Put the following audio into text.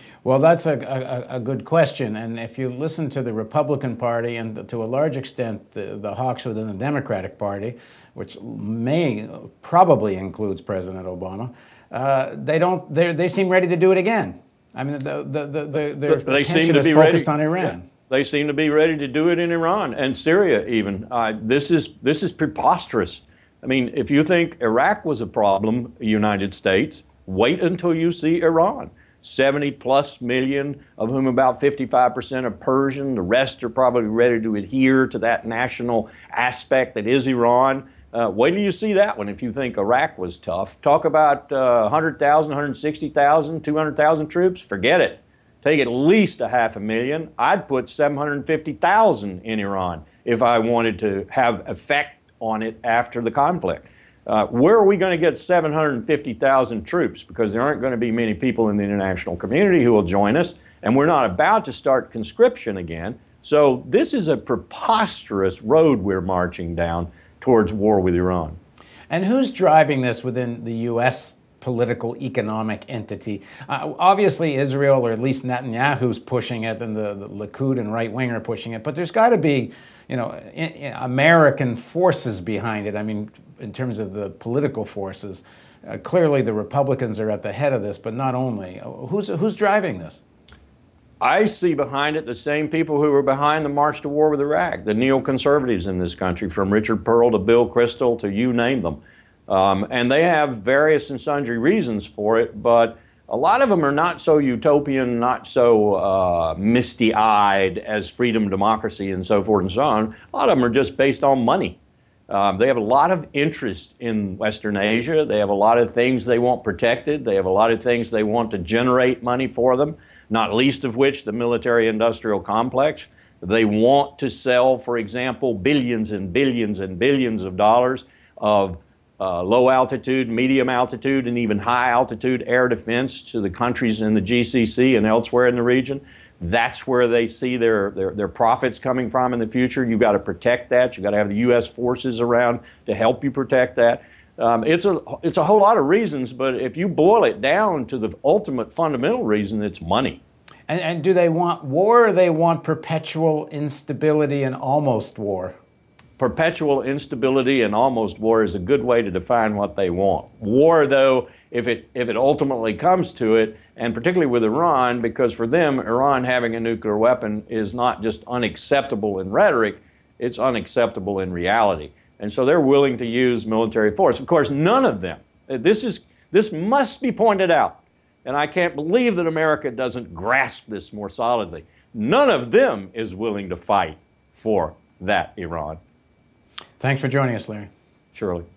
Well, that's a, a, a, good question. And if you listen to the Republican Party and to a large extent the, the hawks within the Democratic Party, which may probably includes President Obama, uh, they don't. They seem ready to do it again. I mean, the, the, the, the their they attention seem to is be focused ready, on Iran. Yeah, they seem to be ready to do it in Iran and Syria even. Uh, this is this is preposterous. I mean, if you think Iraq was a problem, United States, wait until you see Iran. 70 plus million, of whom about 55% are Persian. The rest are probably ready to adhere to that national aspect that is Iran. Uh, till you see that one if you think Iraq was tough. Talk about uh, 100,000, 160,000, 200,000 troops, forget it. Take at least a half a million. I'd put 750,000 in Iran if I wanted to have effect on it after the conflict. Uh, where are we going to get 750,000 troops? Because there aren't going to be many people in the international community who will join us, and we're not about to start conscription again. So this is a preposterous road we're marching down towards war with Iran. And who's driving this within the U.S. political economic entity? Uh, obviously, Israel, or at least Netanyahu's pushing it, and the, the Likud and right wing are pushing it. But there's got to be, you know, in, in American forces behind it. I mean, in terms of the political forces. Uh, clearly, the Republicans are at the head of this, but not only. Who's, who's driving this? I see behind it the same people who were behind the march to war with Iraq, the neoconservatives in this country, from Richard Perle to Bill Kristol to you name them. Um, and they have various and sundry reasons for it, but a lot of them are not so utopian, not so uh, misty eyed as freedom, democracy, and so forth and so on. A lot of them are just based on money. Um, they have a lot of interest in Western Asia. They have a lot of things they want protected. They have a lot of things they want to generate money for them, not least of which the military industrial complex. They want to sell, for example, billions and billions and billions of dollars of uh, low altitude, medium altitude, and even high altitude air defense to the countries in the GCC and elsewhere in the region. That's where they see their, their, their profits coming from in the future. You've got to protect that. You've got to have the U.S. forces around to help you protect that. Um, it's, a, it's a whole lot of reasons, but if you boil it down to the ultimate fundamental reason, it's money. And, and do they want war or they want perpetual instability and almost war? Perpetual instability and almost war is a good way to define what they want. War, though, if it, if it ultimately comes to it, and particularly with Iran, because for them, Iran having a nuclear weapon is not just unacceptable in rhetoric, it's unacceptable in reality. And so they're willing to use military force. Of course, none of them, uh, this, is, this must be pointed out, and I can't believe that America doesn't grasp this more solidly. None of them is willing to fight for that Iran. Thanks for joining us, Larry. Surely.